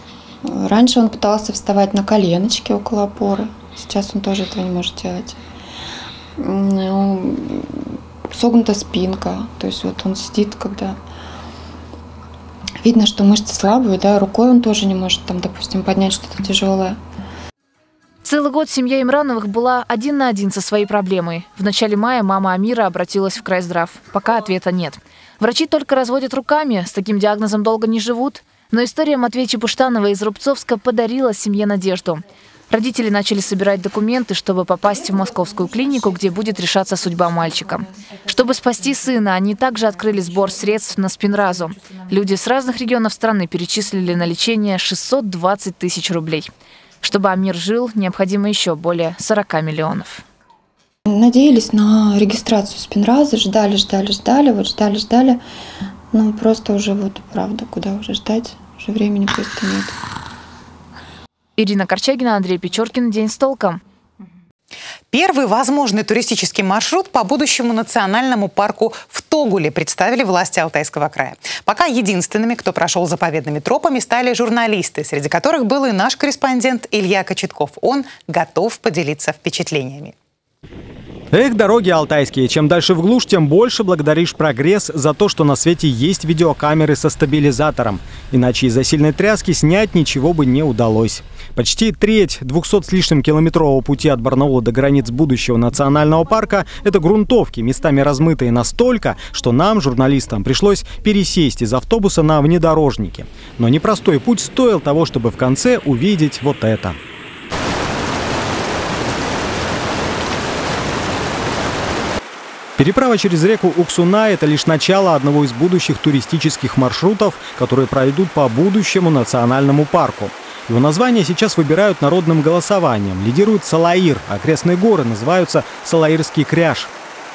Раньше он пытался вставать на коленочки около опоры, сейчас он тоже этого не может делать. Согнута спинка, то есть вот он сидит, когда видно, что мышцы слабые, да, рукой он тоже не может, там, допустим, поднять что-то тяжелое. Целый год семья Имрановых была один на один со своей проблемой. В начале мая мама Амира обратилась в крайздрав. Пока ответа нет. Врачи только разводят руками, с таким диагнозом долго не живут. Но история Матвея Чепуштанова из Рубцовска подарила семье надежду. Родители начали собирать документы, чтобы попасть в московскую клинику, где будет решаться судьба мальчика. Чтобы спасти сына, они также открыли сбор средств на спинразу. Люди с разных регионов страны перечислили на лечение 620 тысяч рублей. Чтобы Амир жил, необходимо еще более 40 миллионов. Надеялись на регистрацию спинраза, ждали, ждали, ждали, вот ждали, ждали. Ну, просто уже вот, правда, куда уже ждать, уже времени просто нет. Ирина Корчагина, Андрей Печоркин. День с толком. Первый возможный туристический маршрут по будущему национальному парку в Тогуле представили власти Алтайского края. Пока единственными, кто прошел заповедными тропами, стали журналисты, среди которых был и наш корреспондент Илья Кочетков. Он готов поделиться впечатлениями. Эх, дороги алтайские. Чем дальше в глушь, тем больше благодаришь прогресс за то, что на свете есть видеокамеры со стабилизатором. Иначе из-за сильной тряски снять ничего бы не удалось. Почти треть 200 с лишним километрового пути от Барнаула до границ будущего национального парка – это грунтовки, местами размытые настолько, что нам, журналистам, пришлось пересесть из автобуса на внедорожники. Но непростой путь стоил того, чтобы в конце увидеть вот это. Переправа через реку Уксуна – это лишь начало одного из будущих туристических маршрутов, которые пройдут по будущему национальному парку. Его название сейчас выбирают народным голосованием. Лидирует Салаир, окрестные горы называются Салаирский кряж.